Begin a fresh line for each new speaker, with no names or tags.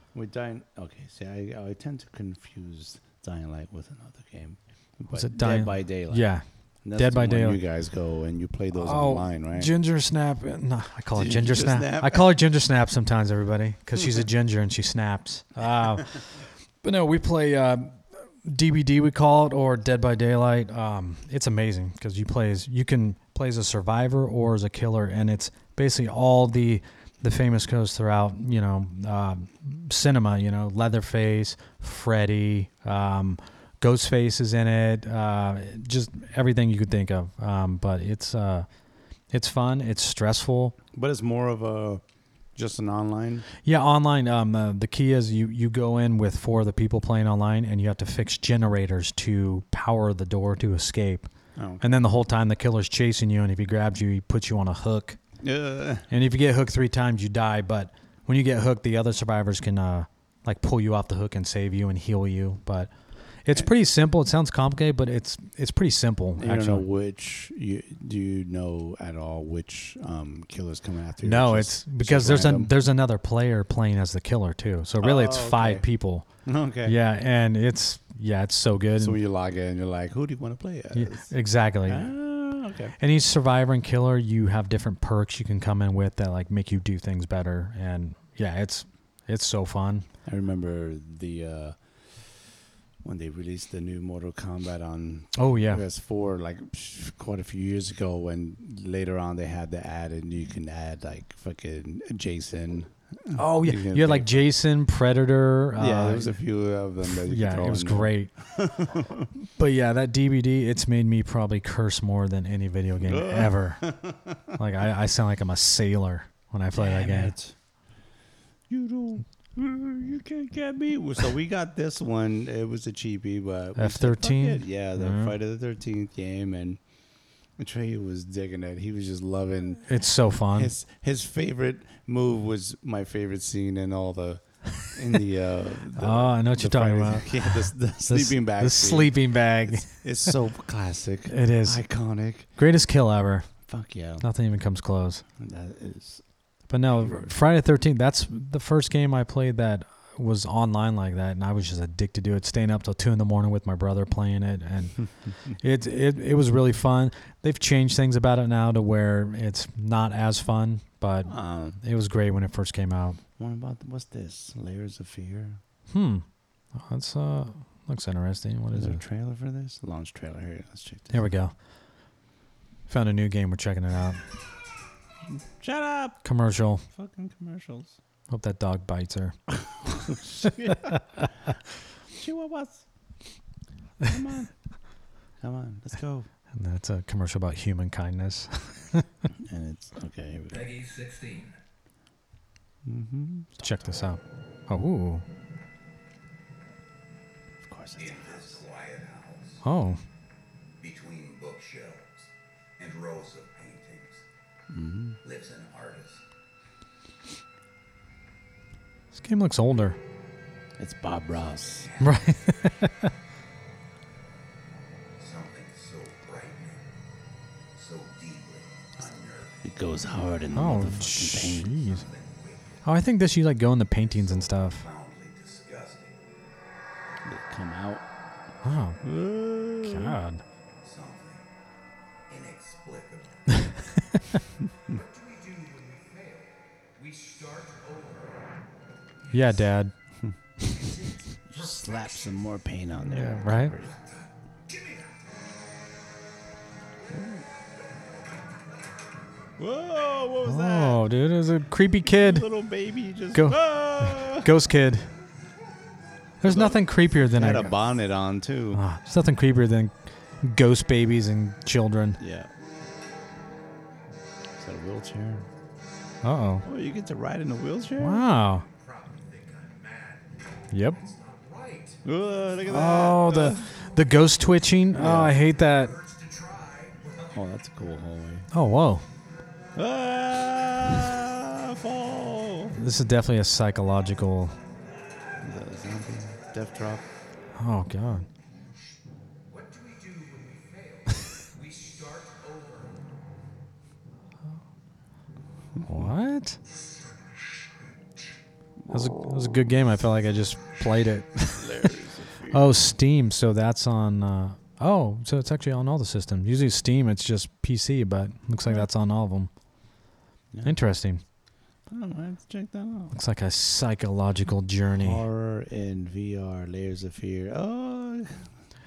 With Dying, okay. See, I, I tend to confuse Dying Light with another game.
Was
But
it Dying-
Dead by Daylight?
Yeah.
And that's
Dead
the
by
one
Daylight. Oh,
You guys go and you play those online, right?
Ginger Snap. No, I call it Ginger
Ginger
Snap.
Snap.
I call her Ginger Snap sometimes, everybody, because she's a ginger and she snaps. Uh, but no, we play uh, DBD, we call it, or Dead by Daylight. Um, it's amazing because you play as you can play as a survivor or as a killer, and it's basically all the the famous goes throughout. You know, uh, cinema. You know, Leatherface, Freddy. Um, Ghostface is in it, uh, just everything you could think of. Um, but it's uh, it's fun. It's stressful.
But it's more of a just an online.
Yeah, online. Um, uh, the key is you you go in with four of the people playing online, and you have to fix generators to power the door to escape.
Oh.
And then the whole time the killer's chasing you, and if he grabs you, he puts you on a hook.
Uh,
And if you get hooked three times, you die. But when you get hooked, the other survivors can uh, like pull you off the hook and save you and heal you. But it's pretty simple. It sounds complicated, but it's it's pretty simple.
you don't know
actually.
which. You, do you know at all which um, killer's coming after you?
No,
Just-
it's because
just
there's an
random?
there's another player playing as the killer too. So really, it's
Oh,
five
okay.
people.
okay.
Yeah, and it's yeah, it's so good.
So when you log in, you're like, who do you want to play as?
Yeah, exactly.
Ah, okay.
And each survivor and killer, you have different perks you can come in with that like make you do things better. And yeah, it's it's so fun.
I remember the uh, when they released the new Mortal Kombat on
Oh yeah,
PS4 like psh, quite a few years ago when later on they had the ad and you can add like fucking Jason.
oh yeah.
You can
You had like
pick-
Jason, Predator.
yeah,
uh,
there was a few of them that you could
yeah,
throw
it was
in there.
great. but yeah, that DVD, it's made me probably curse more than any video game ever. Like I, I sound like I'm a sailor when I play that
Damn
game.
it. You don't. uh, You can't get me. Well, So we got this one. It was a cheapie, but we said,
F13?
"Fuck it." Yeah, the
Yeah.
Friday the Thirteenth game, and Trey was digging it. He was just loving
It's so fun.
his his favorite move was my favorite scene in all the in the. Uh, the
oh, I know what
the
you're talking
Friday-
about.
Yeah, the, the
The s-
sleeping bag.
The
scene.
sleeping bag.
It's so classic.
It is. Uh,
iconic.
Greatest kill ever.
Fuck yeah,
Nothing even comes close.
that is.
But no, Friday Thirteenth. That's the first game I played that was online like that, and I was just addicted to it. Staying up till two in the morning with my brother playing it, and it it it was really fun. They've changed things about it now to where it's not as fun, but
Um,
it was great when it first came out.
what about what's this? Layers of Fear.
Hmm, that's uh looks interesting. What
Is
is
there a
it?
trailer for this? Launch trailer here. Let's check this.
Here we go. Found a new game. We're checking it out.
Shut up!
Commercial.
Fucking commercials.
Hope that dog bites her.
Chihuahuas. Come on. Come on. Let's go.
And that's a commercial about human kindness.
And it's okay. Here we go.
Peggy 16.
Mm-hmm.
Check this out. Oh, ooh.
Of course
In
it's.
this quiet house,
oh.
between bookshelves and rows of paintings, lives an artist.
This game looks older.
It's Bob Ross.
Right.
Something so frightening, so deeply unnerving.
It goes hard in the
Oh,
motherfucking pain.
jeez. Oh, I think this you like go in the paintings and stuff.
Profoundly disgusting.
They come out.
Oh
Uh,
God.
Something inexplicable. what do we do when we fail? We start over.
Yeah, Dad.
just slap some more paint on there.
Yeah, right.
Give me that.
Whoa, what was that?
Oh, dude, it was a creepy kid,
Little baby just
Oh. Go.
Ah!
ghost kid. There's nothing creepier than
had
a,
a bonnet on too.
Ah, there's nothing creepier than ghost babies and children.
Yeah. Is that a wheelchair?
Uh oh.
Oh, you get to ride in a wheelchair?
Wow.
Probably think I'm mad.
Yep.
It's not right.
Whoa, look at that.
Oh, the the ghost twitching. Oh, I hate that.
Hurts to try. Well,
Oh, that's a cool hallway.
Oh, whoa.
Ah, fall.
This is definitely a psychological.
Is that a zombie? Death drop.
Oh God.
what do we do when we fail? we start over.
What? That was, a, that was a good game. I felt like I just played it. oh, Steam. So that's on. Uh, oh, so it's actually on all the systems. Usually Steam, it's just PC, but looks like that's on all of them.
Yeah.
Interesting.
I don't know. I have to check that out.
Looks like a psychological journey.
Horror in VR, layers of fear. Oh,